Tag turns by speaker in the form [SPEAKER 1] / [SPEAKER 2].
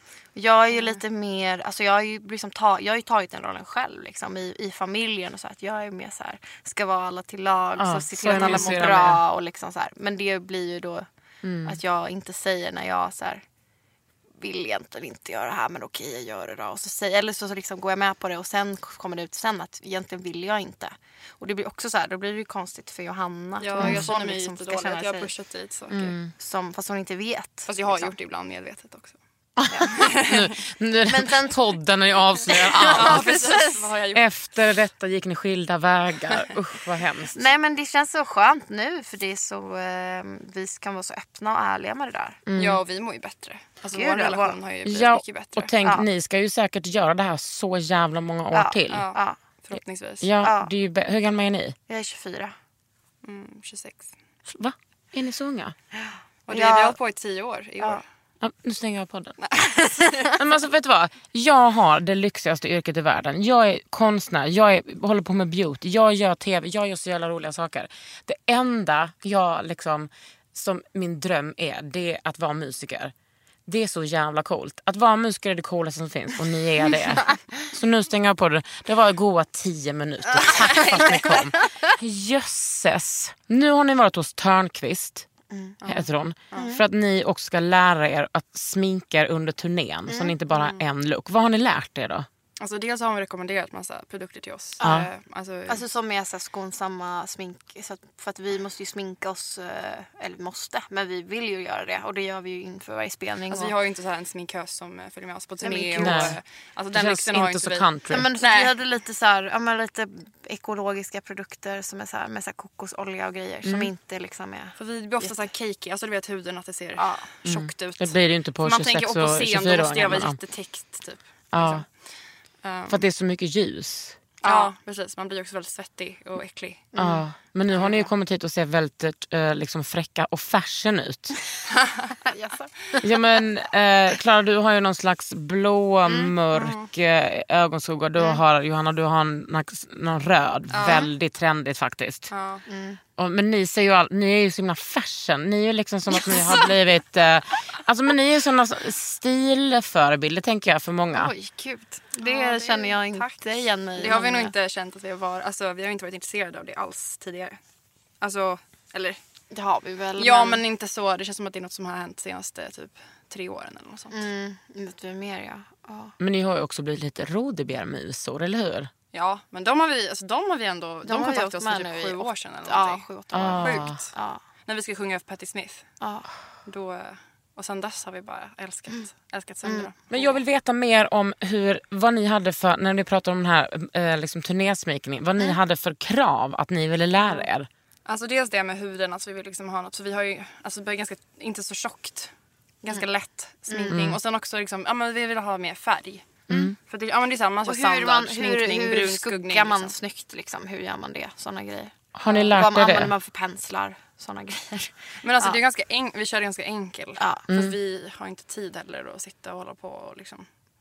[SPEAKER 1] Jag är ju lite mer, alltså jag har ju, liksom ta, jag har ju tagit den rollen själv liksom, i, i familjen och så att jag är mer så här, ska vara alla till lag
[SPEAKER 2] Ja,
[SPEAKER 1] och se
[SPEAKER 2] så
[SPEAKER 1] till
[SPEAKER 2] är
[SPEAKER 1] att alla
[SPEAKER 2] min
[SPEAKER 1] mår
[SPEAKER 2] syra
[SPEAKER 1] bra och liksom så här. Men det blir ju då
[SPEAKER 3] Mm.
[SPEAKER 1] att jag inte säger när jag så här, vill egentligen inte göra det här men okej jag gör det då. Och så säger, eller så, så liksom går jag med på det och sen kommer det ut sen att egentligen vill jag inte. Och det blir också så här, då blir det ju konstigt för Johanna. att
[SPEAKER 3] Ja,
[SPEAKER 1] hon
[SPEAKER 3] jag känner
[SPEAKER 1] som
[SPEAKER 3] mig
[SPEAKER 1] liksom ska
[SPEAKER 3] jättedålig.
[SPEAKER 1] känna
[SPEAKER 3] att Jag har
[SPEAKER 1] sig Mm.
[SPEAKER 3] pushat dit saker.
[SPEAKER 1] som, fast hon inte vet.
[SPEAKER 3] Fast jag har
[SPEAKER 1] liksom.
[SPEAKER 3] gjort det ibland medvetet också.
[SPEAKER 2] Men sen... Podden är ju avslöjad allt.
[SPEAKER 3] precis. Vad har jag gjort?
[SPEAKER 2] Efter detta gick ni skilda vägar. Usch vad hemskt.
[SPEAKER 1] Nej men det känns så skönt nu för det är så, eh, vi kan vara så öppna och ärliga med det där.
[SPEAKER 3] Ja, och vi mår ju bättre. Alltså
[SPEAKER 1] Gud,
[SPEAKER 3] vår
[SPEAKER 1] ja,
[SPEAKER 3] relation
[SPEAKER 1] vår-
[SPEAKER 3] har ju blivit
[SPEAKER 2] Mm. Ja,
[SPEAKER 3] mycket bättre.
[SPEAKER 2] och tänk
[SPEAKER 1] Ja.
[SPEAKER 2] ni ska ju säkert göra det här så jävla många år
[SPEAKER 1] Ja,
[SPEAKER 2] till. Ja,
[SPEAKER 3] ja,
[SPEAKER 1] Ja,
[SPEAKER 3] förhoppningsvis.
[SPEAKER 1] Ja.
[SPEAKER 2] Det är ju bä- Hur gamla är ni?
[SPEAKER 1] jag är 24.
[SPEAKER 3] Mm, 26.
[SPEAKER 2] Va? Är ni så unga?
[SPEAKER 3] Och det,
[SPEAKER 1] Ja.
[SPEAKER 3] vi har hållit på i tio år i år.
[SPEAKER 2] Ja, nu stänger jag podden. Nej, men alltså, vet du vad? Jag har det lyxigaste yrket i världen. Jag är konstnär, jag är, håller på med beauty, jag gör tv, jag gör så jävla roliga saker. Det enda jag liksom, som min dröm är, det är att vara musiker. Det är så jävla coolt. Att vara musiker är det coolaste som finns och ni är det. Så nu stänger jag på det. Det var goa tio minuter. Tack för att ni kom. Jösses. Nu har ni varit hos Törnqvist. Heter hon.
[SPEAKER 3] Mm.
[SPEAKER 2] För att ni också
[SPEAKER 3] Mm.
[SPEAKER 2] ska lära er att sminka er under turnén. Så ni inte bara har en look. Vad har ni lärt er då?
[SPEAKER 3] Alltså dels har hon rekommenderat massa produkter till oss.
[SPEAKER 2] Ja.
[SPEAKER 3] Eh, Alltså,
[SPEAKER 1] Alltså som är så här skonsamma smink. Så att, för att vi måste ju sminka oss, eh, eller måste, men vi vill ju göra det. Och det gör vi ju inför varje spelning.
[SPEAKER 3] alltså,
[SPEAKER 1] och,
[SPEAKER 3] vi har ju inte så här en sminkös som eh, följer med oss på
[SPEAKER 1] Nej, men
[SPEAKER 3] turné.
[SPEAKER 1] gud.
[SPEAKER 3] och,
[SPEAKER 2] Nej.
[SPEAKER 3] eh, alltså,
[SPEAKER 2] Det
[SPEAKER 3] den
[SPEAKER 2] känns
[SPEAKER 3] lyxen har
[SPEAKER 2] inte
[SPEAKER 3] inte
[SPEAKER 2] så
[SPEAKER 3] vi.
[SPEAKER 2] country.
[SPEAKER 1] Nej, men
[SPEAKER 3] Nej.
[SPEAKER 1] Vi hade lite, så här, ja, men lite ekologiska produkter som är så här, med så här kokosolja och grejer som inte liksom är...
[SPEAKER 3] För vi blir ofta så här cakey, alltså du vet huden att det ser
[SPEAKER 1] Ja.
[SPEAKER 3] tjockt ut.
[SPEAKER 2] Mm. Det blir det ju inte på
[SPEAKER 3] För man tänker
[SPEAKER 2] 26
[SPEAKER 3] och
[SPEAKER 2] och
[SPEAKER 3] på scen då måste
[SPEAKER 2] 24-åringar.
[SPEAKER 3] jag
[SPEAKER 2] men,
[SPEAKER 3] vara
[SPEAKER 2] Ja.
[SPEAKER 3] jättetäckt typ.
[SPEAKER 2] Ja.
[SPEAKER 3] liksom. Ehm,
[SPEAKER 2] För att det är så mycket ljus.
[SPEAKER 3] ja precis, man blir också väldigt svettig och äcklig.
[SPEAKER 2] Ja. Men nu har ni ju kommit hit och ser väldigt eh, liksom fräcka och fashion ut. Ja men eh, Clara du har ju någon slags blå mörk eh, ögonskugga. Du har Johanna du har en, nax- någon röd. Väldigt trendigt faktiskt.
[SPEAKER 3] Ja.
[SPEAKER 2] Och, men ni, ser ju all, ni är ju så himla fashion. Ni är ju liksom som att ni har blivit... Eh, alltså men ni är ju sådana stilförebilder tänker jag för många.
[SPEAKER 1] Oj, gud. Det
[SPEAKER 3] Ja, det-
[SPEAKER 1] känner jag inte
[SPEAKER 3] tack.
[SPEAKER 1] igen mig i,
[SPEAKER 3] Det har vi
[SPEAKER 1] men-
[SPEAKER 3] nog inte känt att vi var, alltså vi har inte varit intresserade av det alls tidigare. Alltså, eller
[SPEAKER 1] Det har vi väl.
[SPEAKER 3] ja men inte så, det känns som att det är något som har hänt senaste typ tre åren eller något sånt.
[SPEAKER 1] Mm, vet vi mer ja. ja.
[SPEAKER 2] Men ni har ju också blivit lite rodebjermusor eller hur?
[SPEAKER 3] Ja men de har vi, alltså de har vi ändå, de,
[SPEAKER 1] har vi åkt
[SPEAKER 3] kontaktade oss
[SPEAKER 1] med
[SPEAKER 3] för
[SPEAKER 1] nu i
[SPEAKER 3] typ sju
[SPEAKER 1] åt-
[SPEAKER 3] år sedan eller
[SPEAKER 1] Ja,
[SPEAKER 3] någonting.
[SPEAKER 1] sju, åtta år.
[SPEAKER 2] Ah.
[SPEAKER 3] Sjukt.
[SPEAKER 1] Ja. Ah.
[SPEAKER 3] När vi skulle sjunga för Patti Smith.
[SPEAKER 1] Ja.
[SPEAKER 3] Då, och sen dess har vi bara älskat,
[SPEAKER 1] Mm.
[SPEAKER 3] älskat sönder dem.
[SPEAKER 2] Men jag vill veta mer om hur, vad ni hade för, när ni pratar om den här eh, liksom turnésmikningen, vad ni hade för krav att ni ville lära er.
[SPEAKER 3] Alltså dels det med huden, alltså vi vill liksom ha något. Så vi har ju, alltså det är ganska, inte så tjockt. Ganska
[SPEAKER 1] Mm.
[SPEAKER 3] lätt sminkning. Och sen också liksom, ja men vi vill ha mer färg. För det, ja men det är samma
[SPEAKER 1] Mm. Och
[SPEAKER 3] sak.
[SPEAKER 1] hur,
[SPEAKER 3] Standard,
[SPEAKER 1] man, hur,
[SPEAKER 3] sminkning,
[SPEAKER 1] hur
[SPEAKER 3] brun
[SPEAKER 1] skuggar
[SPEAKER 3] skuggning.
[SPEAKER 1] man
[SPEAKER 3] Liksom.
[SPEAKER 1] snyggt liksom? Hur gör man det? Såna grejer.
[SPEAKER 2] Har ni
[SPEAKER 1] Vad
[SPEAKER 2] lärt er
[SPEAKER 1] använder
[SPEAKER 2] det?
[SPEAKER 1] man för penslar? Såna grejer.
[SPEAKER 3] Men alltså det är ganska en, vi kör ganska enkel.
[SPEAKER 1] Ja. Mm.
[SPEAKER 3] För vi har inte tid heller att sitta och hålla på och liksom.